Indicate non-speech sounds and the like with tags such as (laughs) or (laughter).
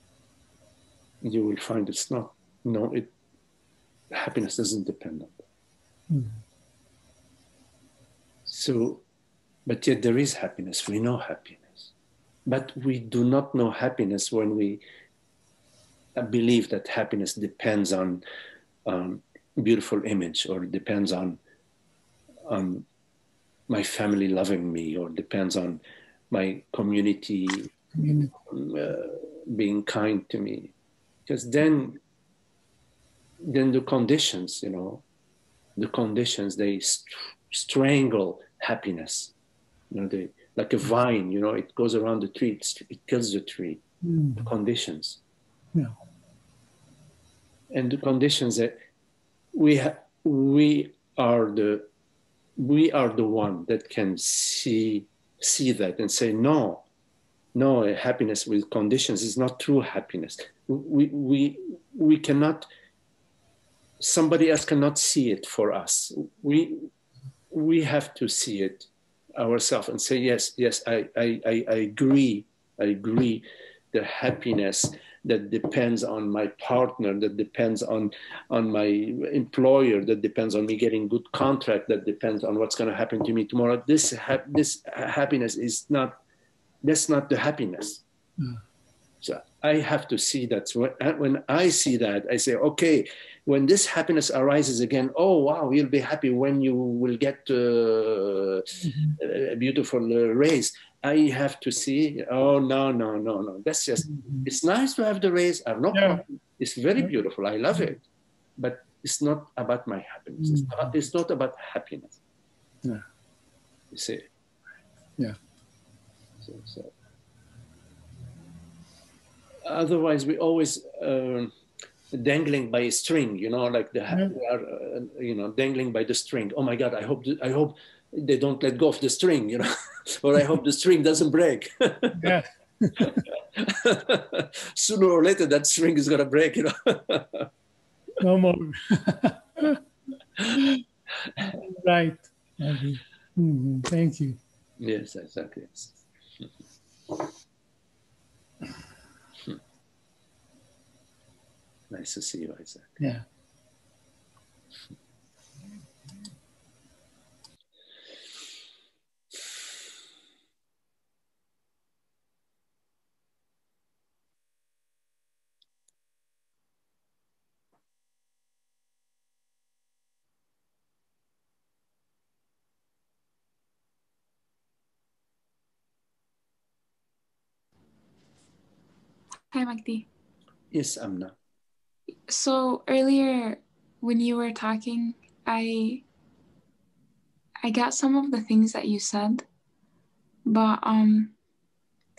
You will find it's not. No, it happiness doesn't depend on that. Mm. So but yet there is happiness. We know happiness. But we do not know happiness when we believe that happiness depends on um, beautiful image or depends on, on my family loving me or depends on my community, community. Uh, being kind to me. Because then, then the conditions, you know, the conditions, they st- strangle happiness you know, they, like a vine, you know, it goes around the tree, it kills the tree, mm. the conditions. Yeah. And the conditions that we ha- we are the we are the one that can see see that and say no no happiness with conditions is not true happiness we we we cannot somebody else cannot see it for us we we have to see it ourselves and say yes yes I, I i i agree i agree the happiness that depends on my partner that depends on on my employer that depends on me getting good contract that depends on what's going to happen to me tomorrow this ha- this happiness is not that's not the happiness mm. so i have to see that so when, when i see that i say okay when this happiness arises again oh wow you'll be happy when you will get uh, mm-hmm. a beautiful uh, raise I have to see, oh, no, no, no, no. That's just, mm-hmm. it's nice to have the raise. I have no yeah. problem. It's very beautiful. I love it. But it's not about my happiness. It's, not, it's not about happiness. Yeah. You see? Yeah. So, so. Otherwise, we always uh, dangling by a string, you know, like the, yeah. we are, uh, you know, dangling by the string. Oh my God, I hope, I hope they don't let go of the string, you know, (laughs) or I hope the string doesn't break. (laughs) yeah. (laughs) Sooner or later, that string is going to break, you know. no more. right. Mm-hmm. Thank you. Yes, exactly. nice to see you, Isaac. Yeah. Hi, Magdi. Yes, Amna. So earlier when you were talking, I I got some of the things that you said, but um